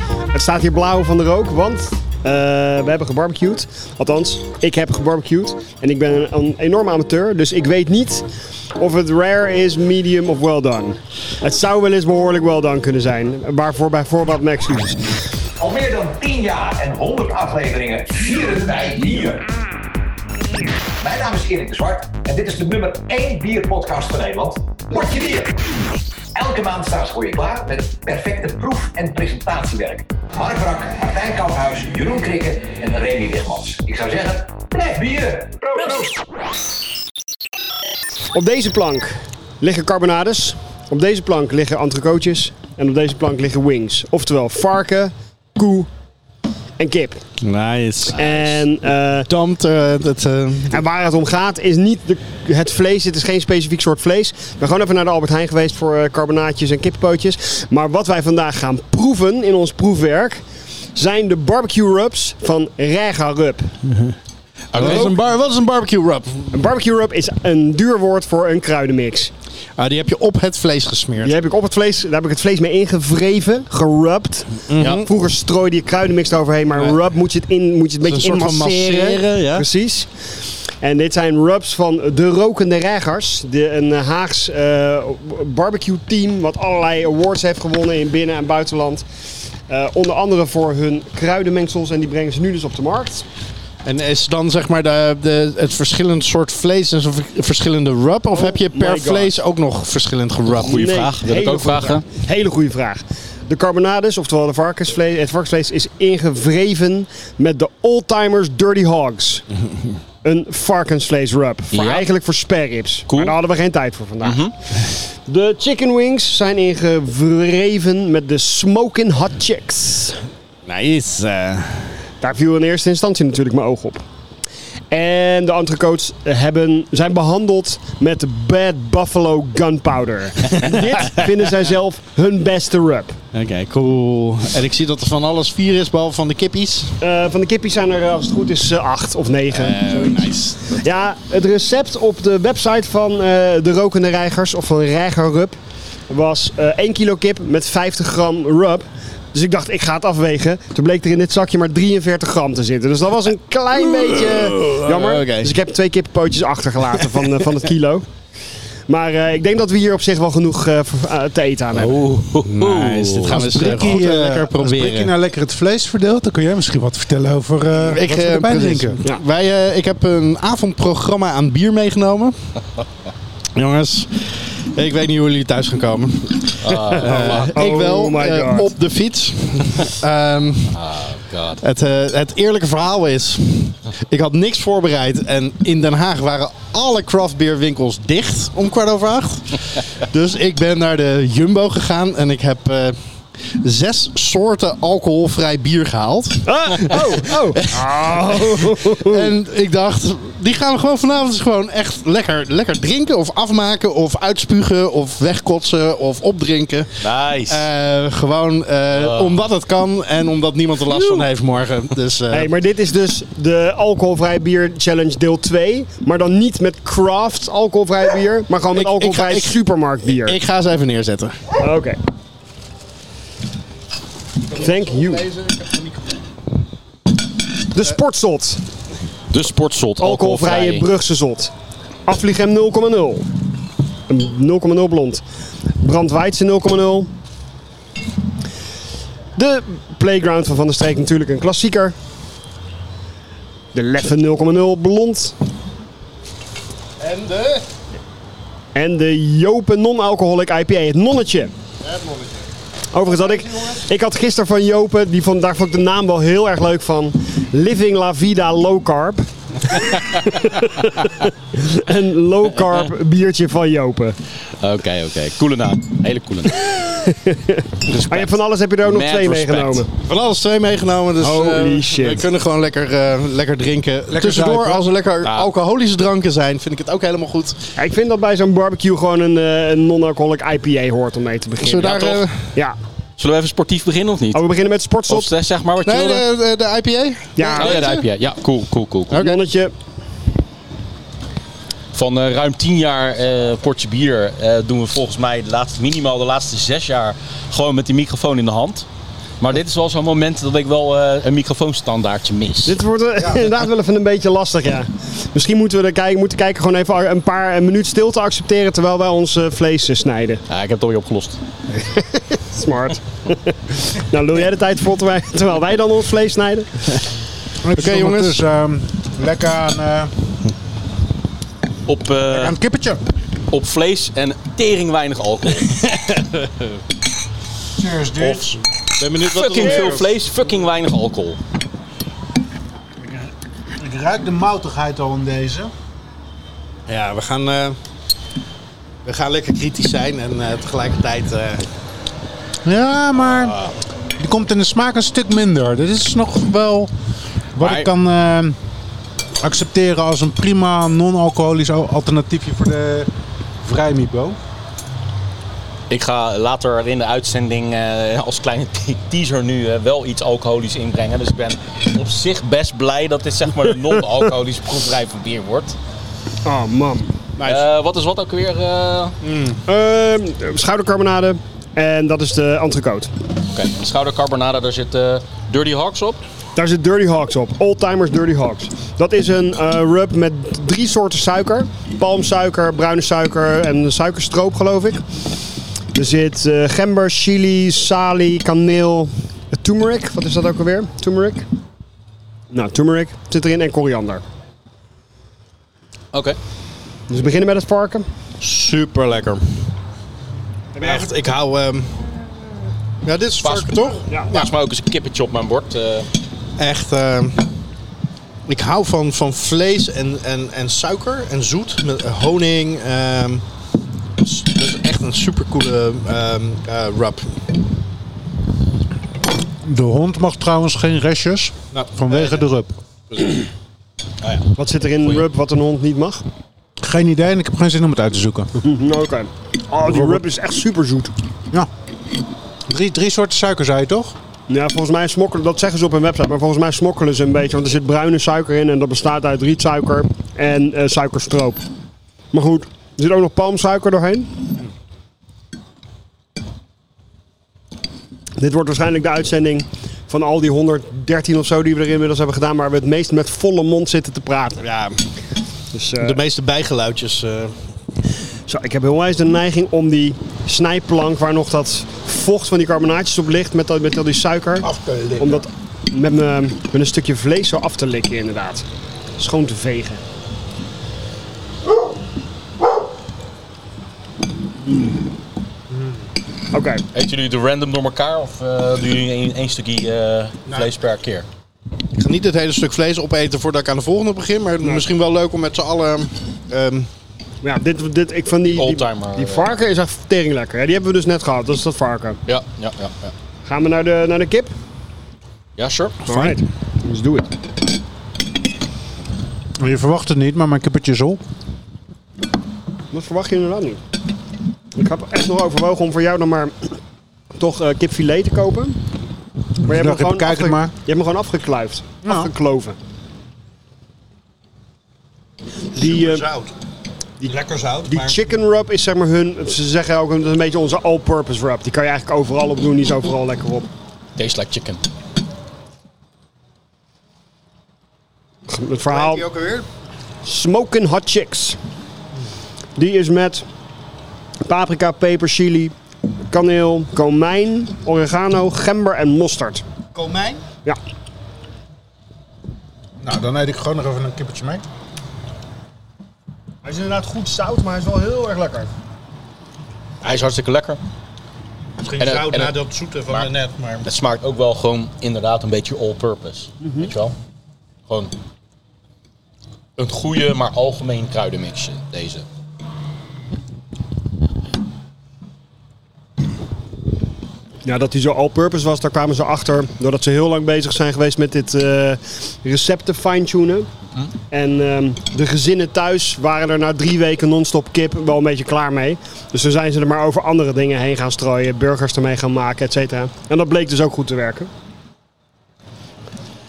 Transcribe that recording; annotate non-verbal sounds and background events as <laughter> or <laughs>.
Het staat hier blauw van de rook, want eh, we hebben gebarbecued. Althans, ik heb gebarbecued. En ik ben een, een enorme amateur, dus ik weet niet of het rare is, medium of well done. Het zou wel eens behoorlijk well done kunnen zijn. Waarvoor bij voorbaat mijn excuses. Al meer dan 10 jaar en 100 afleveringen vieren wij hier. Mijn naam is Erik de Zwart en dit is de nummer 1 bierpodcast van Nederland. Word je bier! Elke maand staan ze voor je klaar met perfecte proef- en presentatiewerk. Mark Brak, Martijn Kamphuis, Jeroen Krikke en Remy Wigmans. Ik zou zeggen, blijf bieren! Proost! Op deze plank liggen carbonades. Op deze plank liggen entrecootjes. En op deze plank liggen wings. Oftewel varken, koe en kip. Nice. En eh, Dampt eh, het. eh, En waar het om gaat is niet de- het vlees. Het is geen specifiek soort vlees. We zijn gewoon even naar de Albert Heijn geweest voor eh, carbonaatjes en kippenpootjes. Maar wat wij vandaag gaan proeven in ons proefwerk zijn de barbecue rubs van Rega Rub. wat, is een bar, wat is een barbecue rub? Een barbecue rub is een duur woord voor een kruidenmix. Ah, die heb je op het vlees gesmeerd. Die heb ik op het vlees, daar heb ik het vlees mee ingevreven, gerubbed. Ja. Vroeger strooide je kruidenmix eroverheen, maar een rub moet je het, in, moet je het een is beetje een soort van inmasseren. masseren, ja. Precies. En dit zijn rubs van De Rokende Reigers. De, een Haags eh, barbecue team wat allerlei awards heeft gewonnen in binnen- en buitenland. Eh, onder andere voor hun kruidenmengsels en die brengen ze nu dus op de markt. En is dan zeg maar de, de, het verschillend soort vlees en zo'n v- verschillende rub? Of heb je my per God. vlees ook nog verschillend gerubbed? Goeie vraag. Wil ik hele ook goede vragen? vraag. Hele goede vraag. De carbonades, oftewel de varkensvlees, het varkensvlees, is ingevreven met de oldtimers Dirty <laughs> Hogs. Een varkensvleesrub. Voor Ja. Eigenlijk voor spareribs. Cool. Maar daar hadden we geen tijd voor vandaag. De chicken wings zijn ingevreven met de smoking hot chicks. Nice. Daar viel in eerste instantie natuurlijk mijn oog op. En de entrecoats hebben, zijn behandeld met Bad Buffalo Gunpowder. Dit vinden zij zelf hun beste rub. Oké, cool. En ik zie dat er van alles vier is, behalve van de kippies. Eh, van de kippies zijn er, als het goed is, eh, acht of negen. Eh, nice. Ja, het recept op de website van eh, de Rokende Reigers, of van Reiger Rub, was eh 1 kilo kip met 50 gram rub. Dus ik dacht, ik ga het afwegen. Toen bleek er in dit zakje maar 43 gram te zitten. Dus dat was een klein beetje jammer. Oké. Dus ik heb twee kippenpootjes achtergelaten van, eh, van het kilo. Maar eh, ik denk dat we hier op zich wel genoeg eh, voor- eh, te eten aan hebben. Nice. Dit gaan we Als eens eh, Brikkie, goed en eh, lekker Als Brikkie proberen. nou lekker het vlees verdeelt, dan kun jij misschien wat vertellen over eh Ik, wat we eh, erbij precies. drinken. Ja. Wij, eh, ik heb een avondprogramma aan bier <laughs> meegenomen. Jongens, ik weet niet hoe jullie thuis gaan komen. Eh, ik Ah. oh wel, my eh, God. op de <laughs> fiets. Ehm, Oh, God. het, eh, het eerlijke verhaal is, ik had niks voorbereid. En in Den Haag waren alle craftbeerwinkels dicht om kwart over acht. Dus ik ben naar de Jumbo gegaan en ik heb... eh, Zes soorten alcoholvrij bier gehaald. Oh, oh. <laughs> En ik dacht, die gaan we gewoon vanavond eens gewoon echt lekker, lekker drinken of afmaken of uitspugen of wegkotsen of opdrinken. Nice. Eh, gewoon eh, omdat het kan en omdat niemand er last van heeft morgen. Dus eh, Hey, maar dit is dus de alcoholvrij bier challenge deel 2. Maar dan niet met craft alcoholvrij bier, maar gewoon met Ik- ik alcoholvrij ga- ik- supermarktbier. ik ga ze even neerzetten. Oké. Thank you. De sportzot. De sportzot. Alcoholvrije Brugse zot. Afvliegem 0,0. Een 0,0 blond. Brandweidse 0,0. De Playground van Van der Streek natuurlijk een klassieker. De Leffe 0,0 blond. En de... En de Jopen Non-Alcoholic IPA, het nonnetje. Overigens had ik, ik had gisteren van Jopen, die vond, daar vond ik de naam wel heel erg leuk van, Living La Vida Low Carb. Een low carb biertje van Jopen. Oké, oké. Coole naam. Hele <laughs> coole naam. Respect. Maar je hebt van alles heb je er ook nog Mad twee respect. meegenomen. Van alles twee meegenomen, dus Holy eh, shit. we kunnen gewoon lekker, eh, lekker drinken. Tussendoor, zuipen. als er lekker Ja. alcoholische dranken zijn, vind ik het ook helemaal goed. Ja, ik vind dat bij zo'n barbecue gewoon een, eh, een non-alcoholic IPA hoort om mee te beginnen. Zullen we daar... toch? eh, Ja. Zullen we even sportief beginnen of niet? Oh, we beginnen met sportsop. Of zeg zeg maar wat je nee, wilde. de, de, de IPA? Ja, Oh ja, daar heb je. Ja, cool, cool, cool. cool. het nonnetje. Van eh, ruim 10 jaar eh, portje bier eh, doen we volgens mij de laatste, minimaal de laatste zes jaar gewoon met die microfoon in de hand. Maar dit is wel zo'n moment dat ik wel eh, een microfoonstandaardje mis. Dit wordt eh, <laughs> inderdaad wel even een beetje lastig, ja. Misschien moeten we er kijken, moeten kijken gewoon even een paar een minuut stilte accepteren terwijl wij ons eh, vlees eh, snijden. Ja, ik heb het alweer opgelost. Smart. <laughs> nou, lul jij de tijd vol terwijl, terwijl wij dan ons vlees snijden? Oké jongens. Dus ehm, lekker aan, eh, Op, eh, aan het kippetje. op vlees en tering weinig alcohol. Cheers, dudes. Ben benieuwd wat fucking veel vlees, fucking weinig alcohol. Ik ruik de moutigheid al in deze. Ja, we gaan, eh, we gaan lekker kritisch zijn en eh, tegelijkertijd... eh, Ja, maar die komt in de smaak een stuk minder. Dit is nog wel wat Maar- ik kan eh, accepteren als een prima non-alcoholisch al- alternatiefje voor de vrijmibo. Ik ga later in de uitzending eh, als kleine te- teaser nu eh, wel iets alcoholisch inbrengen. Dus ik ben op zich best blij dat dit zeg maar <laughs> een non-alcoholische proeverij van bier wordt. Oh, man. Eh, wat is wat ook weer? eh, Ehm, schoudercarbonade. En dat is de entrecote. Oké, de schoudercarbonade, daar zit eh, Dirty Hawks op. Daar zit Dirty Hawks op. Oldtimers Dirty Hawks. Dat is een eh, rub met drie soorten suiker. Palmsuiker, bruine suiker en suikerstroop geloof ik. Er zit eh, gember, chili, salie, kaneel, eh, turmeric. Wat is dat ook alweer? Turmeric? Nou, turmeric zit erin en koriander. Oké. Dus we beginnen met het varken. Super lekker. Echt, ik hou. ehm, ja, dit is Pas- varken toch? Ja. Naast mij ook eens een kippetje op mijn bord. eh. Echt. ehm, ik hou van, van vlees en, en, en suiker en zoet met eh, honing. ehm dus dat is echt een super coole ehm, eh, rub. De hond mag trouwens geen restjes Nou, vanwege de rub. oh ja. Wat zit er in Goeie. rub wat een hond niet mag? Geen idee en ik heb geen zin om het uit te zoeken. Oké. Oh, die rub is echt super zoet. Ja. Drie, drie soorten suiker zei je toch? Ja, volgens mij smokkelen, dat zeggen ze op hun website, maar volgens mij smokkelen ze een beetje. Want er zit bruine suiker in en dat bestaat uit rietsuiker en eh, suikerstroop. Maar goed, er zit ook nog palmsuiker doorheen. Dit wordt waarschijnlijk de uitzending van al die 113 of zo die we er inmiddels hebben gedaan, waar we het meest met volle mond zitten te praten. ja, Dus eh, de meeste bijgeluidjes. eh, zo, ik heb heel eens de neiging om die snijplank waar nog dat vocht van die carbonaatjes op ligt met, dat, met al die suiker. af te likken. Om dat met, me, met een stukje vlees zo af te likken, inderdaad. Schoon te vegen. Mm. Oké, Eten jullie de random door elkaar of eh, doen <laughs> jullie één, één stukje eh, vlees per keer? Ik ga niet het hele stuk vlees opeten voordat ik aan de volgende begin. Maar misschien wel leuk om met z'n allen. ehm, maar ja, dit, dit, ik van die, die, Oldtimer, die eh. varken is echt tering lekker. Die hebben we dus net gehad, dat is dat varken. Ja, ja, ja. Ja, Gaan we naar de, naar de kip? ja sure. Alright, let's do it. Je verwacht het niet, maar mijn kippetje is op. Dat verwacht je inderdaad niet. Ik heb echt nog overwogen om voor jou dan maar toch eh, kipfilet te kopen. Maar je hebt, me dacht, gewoon bekijk het afge- maar. je hebt me gewoon afgekluift. Afgekloven. Die, eh, zout. Lekker zout. die chicken rub is zeg maar hun, ze zeggen ook dat is een beetje onze all-purpose rub. Die kan je eigenlijk overal op doen, die is overal lekker op. Tastes like chicken. Het verhaal ook alweer? Smoking Hot Chicks. Die is met paprika, peper, chili, kaneel, komijn, oregano, gember en mosterd. Komijn. Ja, Nou, dan eet ik gewoon nog even een kippetje mee. Hij is inderdaad goed zout, maar hij is wel heel erg lekker. Hij is hartstikke lekker. Misschien En eh, het- en het- dat zoete van maar- net. Maar... Het smaakt ook wel gewoon inderdaad een beetje all-purpose. Weet je wel? Gewoon een goede, maar algemeen kruidenmixje, deze. Ja, dat hij zo all-purpose was, daar kwamen ze achter. Doordat ze heel lang bezig zijn geweest met dit eh, recepten fine-tunen. Hm? En ehm, de gezinnen thuis waren er na drie weken non-stop kip wel een beetje klaar mee. Dus toen zijn ze er maar over andere dingen heen gaan strooien. Burgers ermee gaan maken, et cetera. En dat bleek dus ook goed te werken.